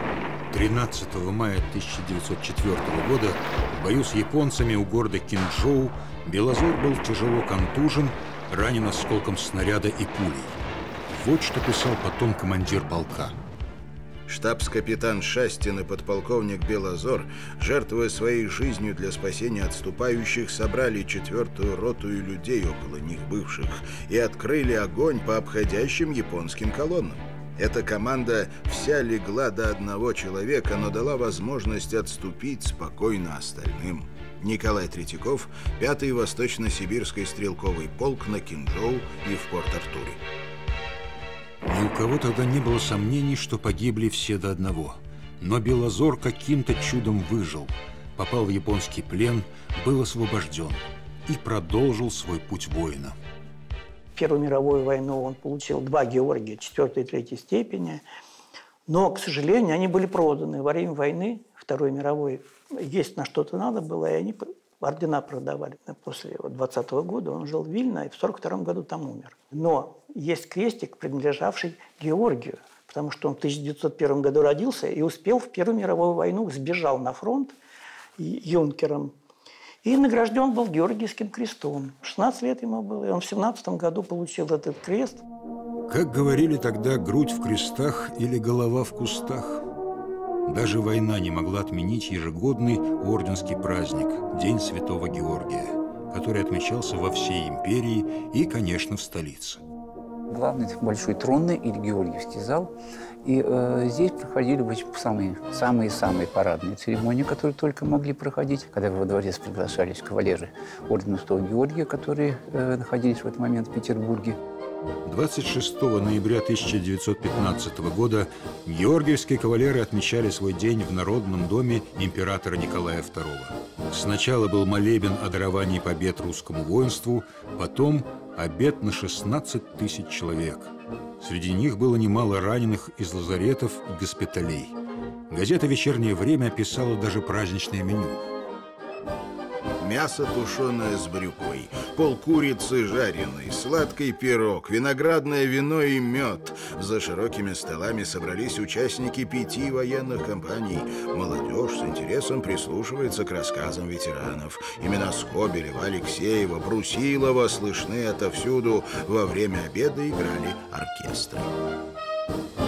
13 мая 1904 года в бою с японцами у города Кинчжоу Белозор был тяжело контужен, ранен осколком снаряда и пулей. Вот что писал потом командир полка. Штабс-капитан Шастин и подполковник Белозор, жертвуя своей жизнью для спасения отступающих, собрали четвертую роту и людей около них бывших и открыли огонь по обходящим японским колоннам. Эта команда вся легла до одного человека, но дала возможность отступить спокойно остальным. Николай Третьяков, 5-й Восточно-Сибирский стрелковый полк на Кинжоу и в Порт-Артуре. Ни у кого тогда не было сомнений, что погибли все до одного. Но Белозор каким-то чудом выжил, попал в японский плен, был освобожден и продолжил свой путь воина. Первую мировую войну он получил два Георгия, четвертой и третьей степени. Но, к сожалению, они были проданы. Во время войны, Второй мировой, есть на что-то надо было, и они ордена продавали. После 20 -го года он жил в Вильно, и в 42 году там умер. Но есть крестик, принадлежавший Георгию, потому что он в 1901 году родился и успел в Первую мировую войну, сбежал на фронт юнкером. И награжден был Георгиевским крестом. 16 лет ему было, и он в 17 году получил этот крест. Как говорили тогда, грудь в крестах или голова в кустах. Даже война не могла отменить ежегодный орденский праздник – День Святого Георгия, который отмечался во всей империи и, конечно, в столице. Главный большой тронный или Георгиевский зал. И э, здесь проходили самые-самые парадные церемонии, которые только могли проходить, когда во дворец приглашались кавалеры ордена Святого Георгия, которые э, находились в этот момент в Петербурге. 26 ноября 1915 года георгиевские кавалеры отмечали свой день в Народном доме императора Николая II. Сначала был молебен о даровании побед русскому воинству, потом обед на 16 тысяч человек. Среди них было немало раненых из лазаретов и госпиталей. Газета «Вечернее время» писала даже праздничное меню – мясо тушеное с брюкой, пол курицы жареной, сладкий пирог, виноградное вино и мед. За широкими столами собрались участники пяти военных компаний. Молодежь с интересом прислушивается к рассказам ветеранов. Имена Скобелева, Алексеева, Брусилова слышны отовсюду. Во время обеда играли оркестры.